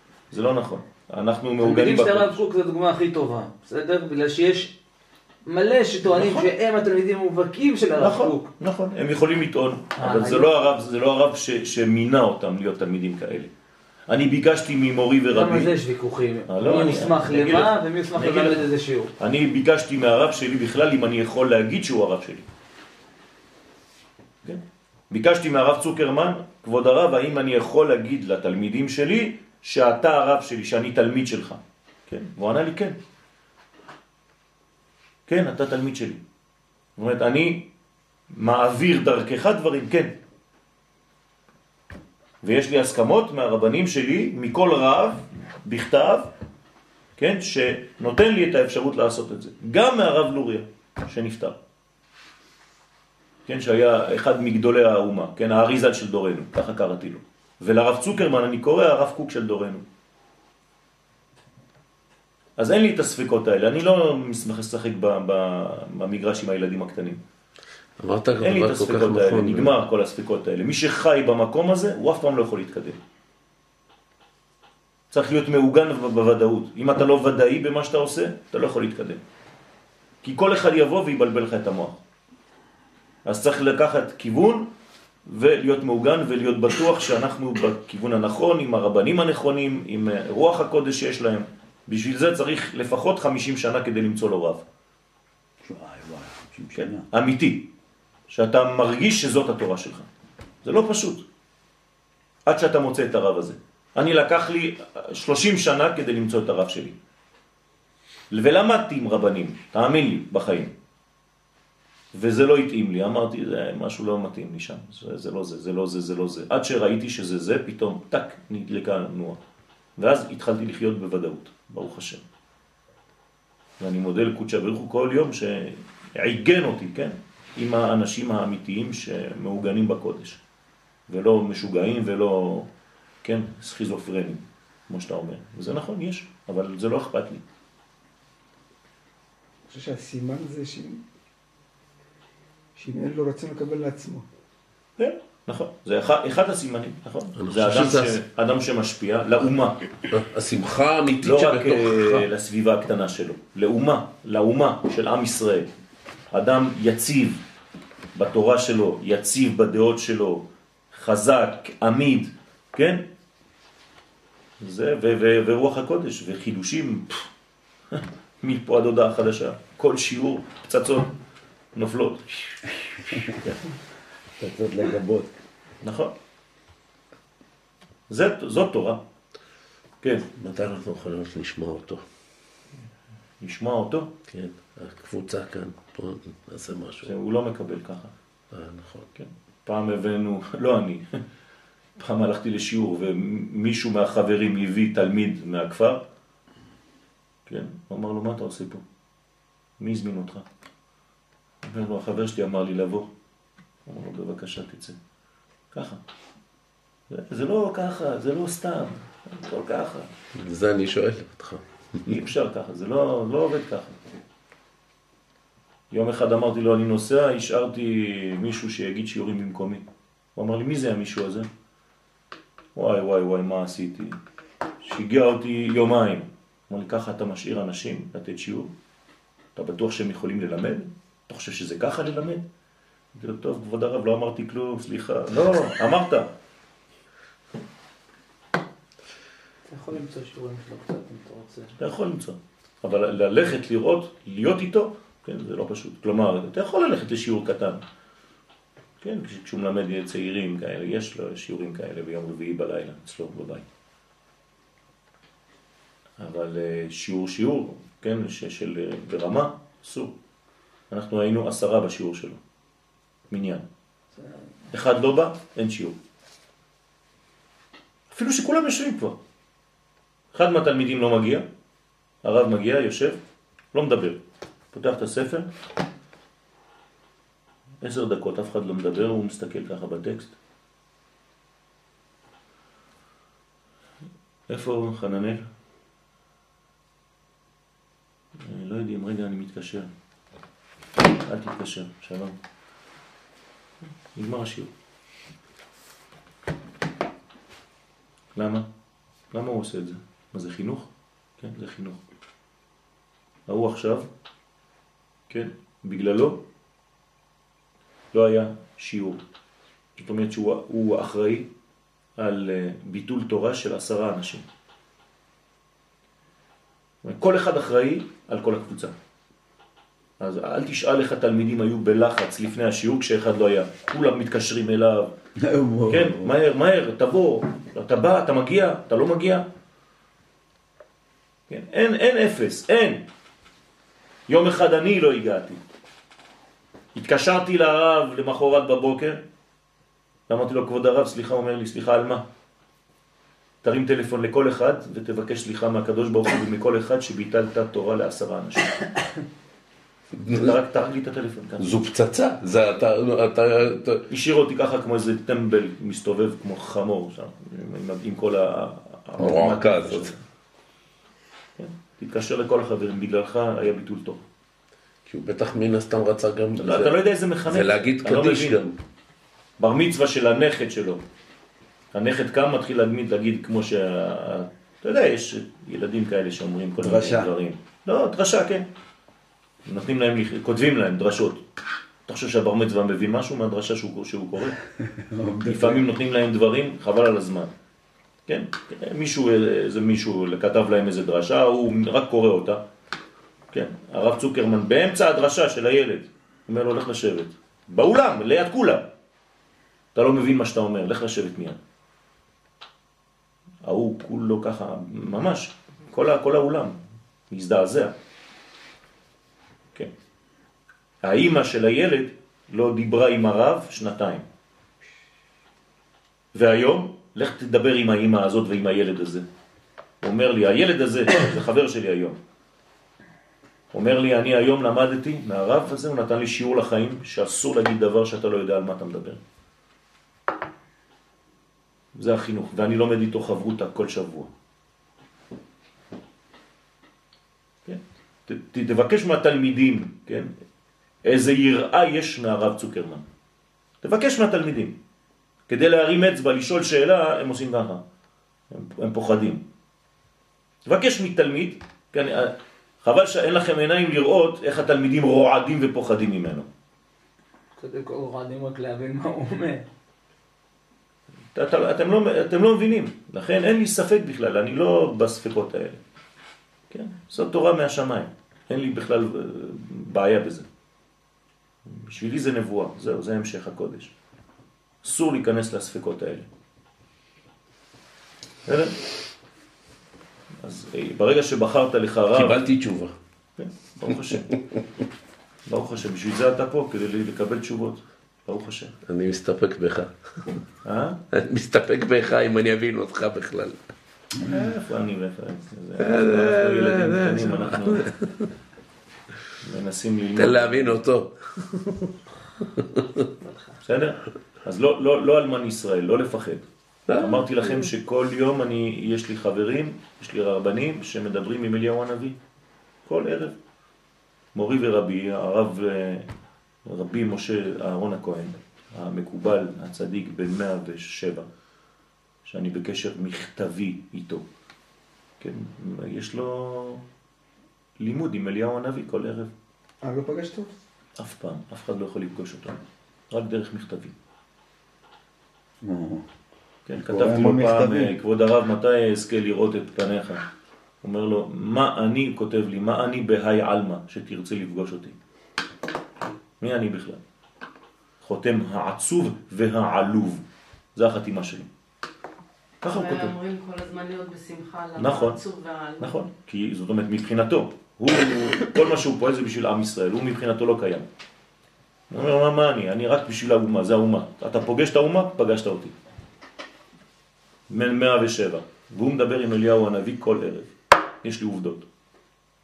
זה לא נכון. אנחנו מעוגנים שהרב בקודש. קוק זה הדוגמה הכי טובה, בסדר? בגלל שיש מלא שטוענים נכון. שהם התלמידים המובהקים של הרב נכון, קוק. נכון, הם יכולים לטעון, אה, אבל זה לא הרב, זה לא הרב ש- שמינה אותם להיות תלמידים כאלה. אני ביקשתי ממורי גם על זה ורבי, יש ויכוחים. אה, לא, מי מוסמך אגיד למה. ומי מוסמך אגיד ללמד. איזה שיעור. אני ביקשתי מהרב שלי בכלל אם אני יכול להגיד שהוא הרב שלי. ביקשתי מהרב צוקרמן, כבוד הרב, האם אני יכול להגיד לתלמידים שלי שאתה הרב שלי, שאני תלמיד שלך? כן? והוא ענה לי כן. כן, אתה תלמיד שלי. זאת אומרת, אני מעביר דרכך דברים, כן. ויש לי הסכמות מהרבנים שלי, מכל רב, בכתב, כן, שנותן לי את האפשרות לעשות את זה. גם מהרב לוריה, שנפטר. כן, שהיה אחד מגדולי האומה, כן, האריזל של דורנו, ככה קראתי לו. ולרב צוקרמן אני קורא הרב קוק של דורנו. אז אין לי את הספקות האלה, אני לא משחק ב- ב- במגרש עם הילדים הקטנים. אמרת אין לי את הספקות האלה, נכון. נגמר כל הספקות האלה. מי שחי במקום הזה, הוא אף פעם לא יכול להתקדם. צריך להיות מעוגן בוודאות. אם אתה לא ודאי במה שאתה עושה, אתה לא יכול להתקדם. כי כל אחד יבוא ויבלבל לך את המוח. אז צריך לקחת כיוון ולהיות מעוגן ולהיות בטוח שאנחנו בכיוון הנכון, עם הרבנים הנכונים, עם אה, רוח הקודש שיש להם. בשביל זה צריך לפחות 50 שנה כדי למצוא לו רב. וואי וואי, 50 כן. אמיתי, שאתה מרגיש שזאת התורה שלך. זה לא פשוט. עד שאתה מוצא את הרב הזה. אני לקח לי 30 שנה כדי למצוא את הרב שלי. ולמדתי עם רבנים, תאמין לי, בחיים. וזה לא התאים לי, אמרתי, זה משהו לא מתאים לי שם, זה, זה לא זה, זה לא זה, זה לא זה. עד שראיתי שזה זה, פתאום, טק, נדלקה הנועה. ואז התחלתי לחיות בוודאות, ברוך השם. ואני מודה לקודשא ברוך הוא כל יום שעיגן אותי, כן, עם האנשים האמיתיים שמעוגנים בקודש, ולא משוגעים ולא, כן, סכיזופרנים, כמו שאתה אומר. וזה נכון, יש, אבל זה לא אכפת לי. אני חושב שהסימן זה שאם שאם אין לו רצון לקבל לעצמו. כן, נכון. זה אחד, אחד הסימנים, נכון? זה אדם, שמשפיע לאומה, השמחה האמיתית לא רק שבתוכך. אה, לסביבה הקטנה שלו, לאומה, לאומה של עם ישראל. אדם יציב בתורה שלו, יציב בדעות שלו, חזק, עמיד, כן? זה, ו- ו- ורוח הקודש, וחידושים, מפה עד הודעה חדשה. כל שיעור, פצצות נופלות. פצצות לגבות. נכון. זאת תורה. כן, מתי אנחנו יכולים לשמוע אותו? לשמוע אותו, כן, הקבוצה כאן, פה נעשה משהו. הוא לא מקבל ככה. אה, נכון. כן. פעם הבאנו, לא אני, פעם הלכתי לשיעור ומישהו מהחברים הביא תלמיד מהכפר, כן, הוא אמר לו, מה אתה עושה פה? מי הזמין אותך? אומר לו, החבר שלי אמר לי לבוא. הוא אמר לו, בבקשה תצא. ככה. זה, זה לא ככה, זה לא סתם, זה לא ככה. וזה אני שואל אותך. אי אפשר ככה, זה לא, לא עובד ככה. יום אחד אמרתי לו, אני נוסע, השארתי מישהו שיגיד שיעורים במקומי. הוא אמר לי, מי זה המישהו הזה? וואי וואי וואי, מה עשיתי? שיגע אותי יומיים. אמר לי, ככה אתה משאיר אנשים לתת שיעור? אתה בטוח שהם יכולים ללמד? אתה חושב שזה ככה ללמד? אמרתי לו, טוב, כבוד הרב, לא אמרתי כלום, סליחה. לא, אמרת. אתה יכול למצוא שיעורים שלו קצת אם אתה רוצה. אתה יכול למצוא. אבל ללכת לראות, להיות איתו, כן, זה לא פשוט. כלומר, אתה יכול ללכת לשיעור קטן. כן, כש- כשהוא מלמד צעירים כאלה, יש לו שיעורים כאלה ביום רביעי בלילה, אצלו בבית. אבל אה, שיעור שיעור, כן, של אה, ברמה, אסור. אנחנו היינו עשרה בשיעור שלו, מניין. אחד לא בא, אין שיעור. אפילו שכולם יושבים כבר. אחד מהתלמידים לא מגיע, הרב מגיע, יושב, לא מדבר. פותח את הספר, עשר דקות, אף אחד לא מדבר, הוא מסתכל ככה בטקסט. איפה חננאל? אה, לא יודעים, רגע, אני מתקשר. אל תתקשר, שלום. נגמר השיעור. למה? למה הוא עושה את זה? מה זה חינוך? כן, זה חינוך. ההוא עכשיו, כן, בגללו לא היה שיעור. זאת אומרת שהוא אחראי על אה, ביטול תורה של עשרה אנשים. כל אחד אחראי על כל הקבוצה. אז אל תשאל איך התלמידים היו בלחץ לפני השיעור כשאחד לא היה. כולם מתקשרים אליו. כן, מהר, מהר, תבוא, אתה בא, אתה מגיע, אתה לא מגיע. כן, אין, אין אפס, אין. יום אחד אני לא הגעתי. התקשרתי לרב למחרת בבוקר, אמרתי לו, כבוד הרב, סליחה, אומר לי, סליחה על מה? תרים טלפון לכל אחד ותבקש סליחה מהקדוש ברוך הוא ומכל אחד שביטלת תורה לעשרה אנשים. זו פצצה, זה אתה... אתה... השאיר אותי ככה כמו איזה טמבל מסתובב כמו חמור שם, עם, כל ה... המועקה הזאת. כן, תתקשר לכל החברים, בגללך היה ביטול תורה. כי הוא בטח מן הסתם רצה גם... לא, אתה לא יודע איזה מחנך. זה להגיד לא קדיש. גם. בר מצווה של הנכד שלו. הנכד קם, מתחיל להגיד, להגיד כמו שה... אתה יודע, יש ילדים כאלה שאומרים כל מיני דרשה. דברים. לא, דרשה, כן. נותנים להם, כותבים להם דרשות. אתה חושב שהבר מצווה מבין משהו מהדרשה שהוא, שהוא קורא? לפעמים נותנים להם דברים, חבל על הזמן. כן, מישהו, איזה מישהו כתב להם איזה דרשה, הוא רק קורא אותה. כן, הרב צוקרמן באמצע הדרשה של הילד, אומר לו, לך לשבת. באולם, ליד כולם. אתה לא מבין מה שאתה אומר, לך לשבת מיד. ההוא כולו ככה, ממש, כל, כל האולם, מזדעזע. האימא של הילד לא דיברה עם הרב שנתיים. והיום, לך תדבר עם האימא הזאת ועם הילד הזה. הוא אומר לי, הילד הזה, זה חבר שלי היום. אומר לי, אני היום למדתי מהרב הזה, הוא נתן לי שיעור לחיים, שאסור להגיד דבר שאתה לא יודע על מה אתה מדבר. זה החינוך, ואני לומד איתו חברותה כל שבוע. כן? ת, תבקש מהתלמידים, כן? איזה יראה יש מהרב צוקרמן. תבקש מהתלמידים. כדי להרים אצבע, לשאול שאלה, הם עושים ככה. הם, הם פוחדים. תבקש מתלמיד, כן, אה, חבל שאין לכם עיניים לראות איך התלמידים רועדים ופוחדים ממנו. קודם כל רועדים רק להבין מה הוא אומר. את- את- אתם לא, אתם לא מבינים, לכן אין לי ספק בכלל, אני לא בספקות האלה. כן? זאת תורה מהשמיים, אין לי בכלל אה, בעיה בזה. בשבילי זה נבואה, זהו, זה המשך הקודש. אסור להיכנס לספקות האלה. בסדר? אז אה, ברגע שבחרת לך רב, קיבלתי תשובה. כן, ברוך השם. ברוך השם, בשביל זה אתה פה, כדי לקבל תשובות. ברוך השם. אני מסתפק בך. אה? אני מסתפק בך אם אני אבין אותך בכלל. איפה אני ואיפה זה? אנחנו ילדים קטנים, אנחנו מנסים תן ללמוד. להבין אותו. בסדר? אז לא- לא לא אלמן ישראל, לא לפחד. לא. אמרתי לכם שכל יום אני, יש לי חברים, יש לי רבנים שמדברים עם אליהו הנביא. כל ערב. מורי ורבי, הרב אה, רבי משה אהרון הכהן, המקובל, הצדיק בן 107, שאני בקשר מכתבי איתו. כן, יש לו לימוד עם אליהו הנביא כל ערב. אה, לא פגשת אותו? אף פעם, אף אחד לא יכול לפגוש אותו. רק דרך מכתבים. או, כן, קורא כתבתי לו פעם, מכתבים. אה, כבוד הרב, מתי אזכה לראות את פניך? אומר לו, מה אני, הוא כותב לי, מה אני בהי עלמא שתרצה לפגוש אותי? מי אני בכלל? חותם העצוב והעלוב. זה החתימה שלי. ככה הוא כותב. אומרים כל הזמן להיות בשמחה, נכון. העצוב והעלוב. נכון, כי זאת אומרת מבחינתו, הוא, כל מה שהוא פועל זה בשביל עם ישראל, הוא מבחינתו לא קיים. הוא אומר, מה, מה אני? אני רק בשביל האומה, זה האומה. אתה פוגש את האומה, פגשת אותי. מ- 107. והוא מדבר עם אליהו הנביא כל ערב. יש לי עובדות.